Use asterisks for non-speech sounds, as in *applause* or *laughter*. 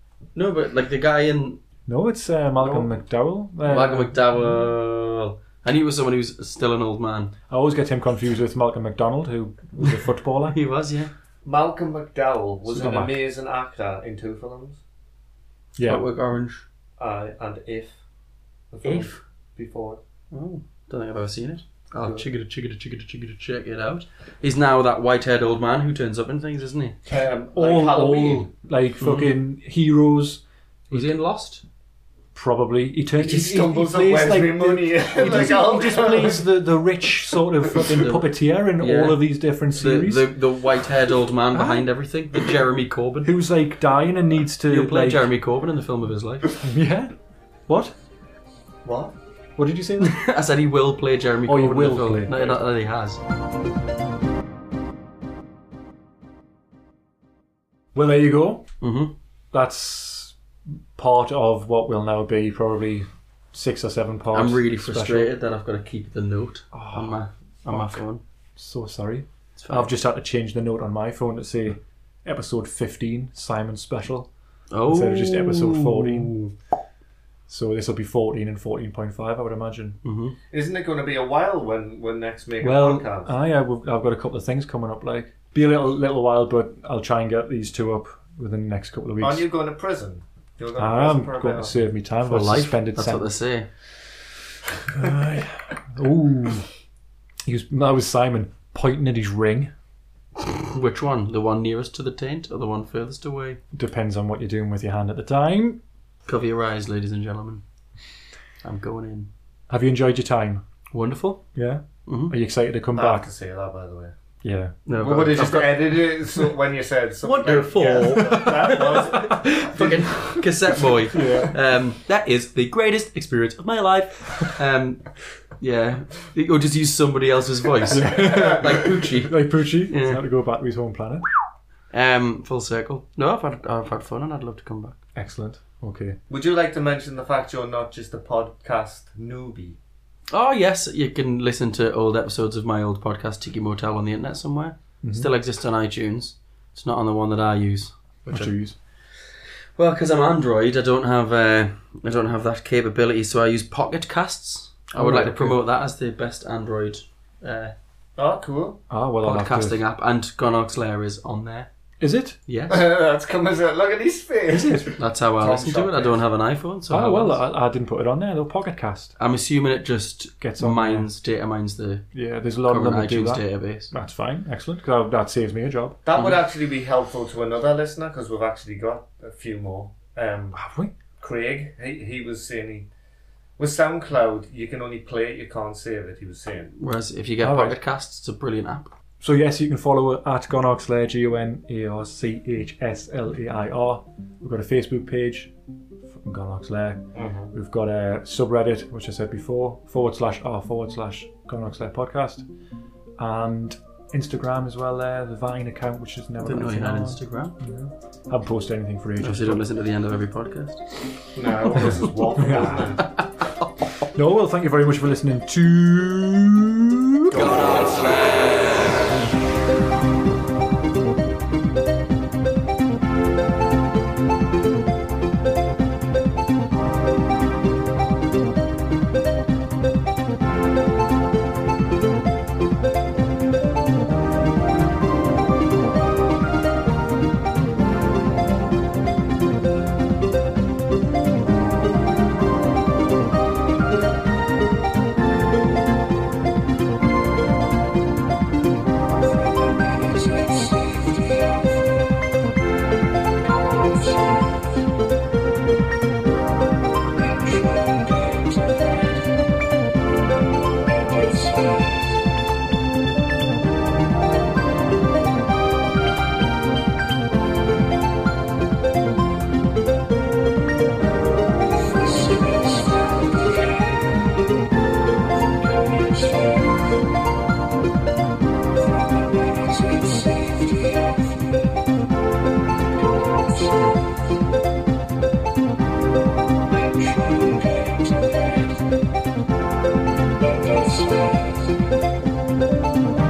No, but like the guy in No, it's uh, Malcolm McDowell. Uh, Malcolm McDowell. I knew it was someone who's still an old man. I always get him confused with Malcolm McDonald, who was a *laughs* footballer. He was, yeah. Malcolm McDowell was an Superman. amazing actor in two films. yeah, Network Orange. Uh, and if. The film If? Before. Oh, don't think I've ever seen it. I'll check it, check it, check it, check it, check it out. He's now that white-haired old man who turns up in things, isn't he? Um, like all, Halloween. all like fucking heroes. He's in Lost. Probably he turns. He just stumbles he, he up, plays, where's like, my money? The, he, Like, just, he I'll just go. plays the, the rich sort of fucking puppeteer in Yeah. all of these different The, series. Ah. the, the white-haired old man behind everything. The Jeremy Corbyn. who's like dying and needs to *laughs* He'll play like Jeremy Corbyn in the film of his life. yeah what What? What did you say? then? I said he will play Jeremy Oh, Corbyn. you in the will film. play. No, not that he has. well, there you go. Mm-hmm. That's part of what will now be probably six or seven parts. I'm really Oh, special. Oh, frustrated that I've got to keep the note on my on my phone. So sorry. I've just had to change the note on my phone to say episode 15 Simon special Oh, instead of just episode 14. So this will be 14 and 14.5, I would imagine. Isn't it going to be a while when when next make a Well, podcast? aye, I've, Ah, I've got a couple of things coming up. Like, be a little little while, but I'll try and get these two up within the next couple of Aren't weeks. you going to prison? You're going I am for a going to bit. serve me time for for life. suspended That's what they sentence. say. Ooh, he was, that was Simon pointing at his ring. Which one? The one nearest to the taint, or the one furthest away? Depends on what you're doing with your hand at the time. Cover your eyes, ladies and gentlemen. I'm going in. Have you enjoyed your time? Wonderful. Yeah. Mhm. Are you excited to come Ah, I have back? to say that, by the way. Yeah. No, Well, would I've you just got- edit it so when you *laughs* said something? Wonderful. that *laughs* was fucking cassette boy. Um, that is the greatest experience of my life. Um, yeah, or just use somebody *laughs* else's voice, like Poochie. Like Poochie, Yeah. yeah. had to go back to his home planet. Um, full circle. No, I've had I've had fun and I'd love to come back. Excellent. Okay. *laughs* Would you like to mention the fact you're not just a podcast newbie? Oh yes, you can listen to old episodes of my old podcast Tiki Motel on the internet somewhere. Mm-hmm. Still exists on iTunes. It's not on the one that I use. What do you use? Well, because I'm Android, I don't have uh, I don't have that capability, so I use Pocket Casts. I would Oh, like to okay. promote that as the best Android uh, Oh, cool. *laughs* Ah, well, I'll have podcasting to... app, and Gonox Lair is on there. Is it? Yes, *laughs* That's come as a look at his face. that's how I Tom listen to it. I Shotcase. don't have an iPhone, so Oh, how well, else? I, I didn't put it on there, though. Pocket Cast. I'm assuming it just Gets on mines data mines the Yeah, there's a lot of current them that do iTunes that. database. That's fine. Excellent. 'cause that saves me a job. That would actually be helpful to another listener because we've actually got a few more. Um, Have we? Craig, he, he was saying he, with SoundCloud you can only play it, you can't save it. He was saying. Whereas if you get All right. Pocket Casts, it's a brilliant app. So yes, you can follow at Gonorchslair, G-O-N-A-R-C-H-S-L-A-I-R. We've got a Facebook page, fucking Gonorchslair. We've got a subreddit, which I said before, forward slash r forward slash Gonorchslair podcast, and Instagram as well. There, the Vine account, which is never Didn't know got you had anything on. Instagram. Haven't posted anything for ages. Obviously, don't listen to the end of every podcast. No, this is waffle. *laughs* isn't it? No, well, thank you very much for listening to. Safety of the